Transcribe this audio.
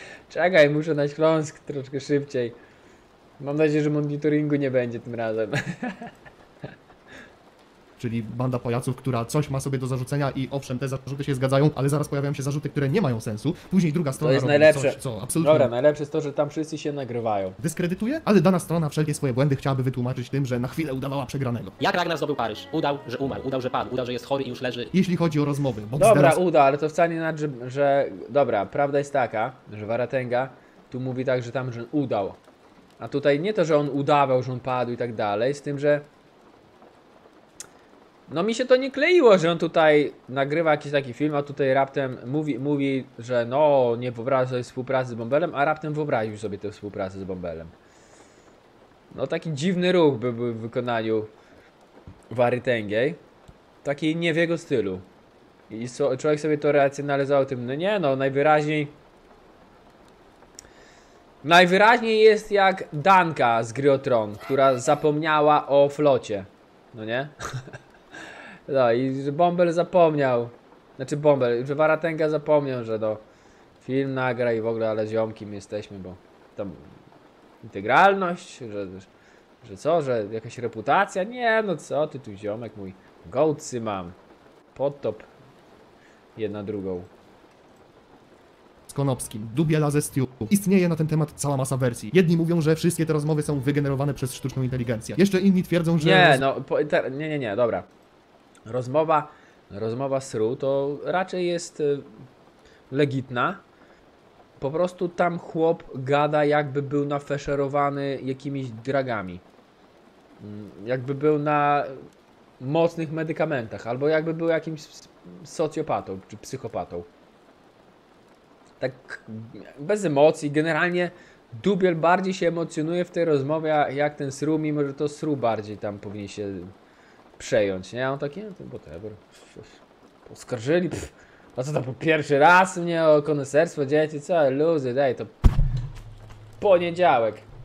Czekaj, muszę na Śląsk troszkę szybciej. Mam nadzieję, że monitoringu nie będzie tym razem. czyli banda pajaców, która coś ma sobie do zarzucenia i owszem, te zarzuty się zgadzają, ale zaraz pojawiają się zarzuty, które nie mają sensu. Później druga strona jest robi najlepsze. coś, co absolutnie Dobra, najlepsze jest to, że tam wszyscy się nagrywają. dyskredytuje, ale dana strona wszelkie swoje błędy chciałaby wytłumaczyć tym, że na chwilę udawała przegranego. Jak Ragnar zdobył Paryż? Udał, że umarł, udał, że padł, udał, że jest chory i już leży. Jeśli chodzi o rozmowy, bo Dobra, teraz uda, ale to wcale nie znaczy, że, że... Dobra, prawda jest taka, że Waratenga tu mówi tak, że tam, że udał. A tutaj nie to, że on udawał, że on padł i tak dalej, z tym, że... No mi się to nie kleiło, że on tutaj nagrywa jakiś taki film, a tutaj raptem mówi, mówi że no, nie wyobraża sobie współpracy z Bąbelem, a raptem wyobraził sobie tę współpracę z Bąbelem. No taki dziwny ruch by był w wykonaniu Warytęgiej. Taki nie w jego stylu. I so, człowiek sobie to racjonalizował tym, no nie no, najwyraźniej... Najwyraźniej jest jak Danka z gry o Tron, która zapomniała o flocie. No nie? no i że Bąbel zapomniał. Znaczy Bąbel, że Waratenga zapomniał, że no film nagra i w ogóle, ale ziomkim jesteśmy, bo tam integralność, że, że co, że jakaś reputacja? Nie, no co ty tu ziomek mój. Gołcy mam. Podtop. Jedna drugą. z Konopskim, Dubiela ze Stu. Istnieje na ten temat cała masa wersji. Jedni mówią, że wszystkie te rozmowy są wygenerowane przez sztuczną inteligencję. Jeszcze inni twierdzą, że Nie, no, po, te, nie, nie, nie, dobra. Rozmowa, rozmowa sru to raczej jest y, legitna. Po prostu tam chłop gada jakby był nafaszerowany jakimiś dragami. Mm, Jakby był na mocnych medykamentach, albo jakby był jakimś socjopatą czy psychopatą. Tak bez emocji, generalnie Dubiel bardziej się emocjonuje w tej rozmowie jak ten Sru, mimo że to Sru bardziej tam powinien się przejąć, nie? A on taki, no to whatever. Poskarżyli, pff. A co tam, po pierwszy raz mnie o koneserstwo dzieci, co? Luzy, daj, to poniedziałek.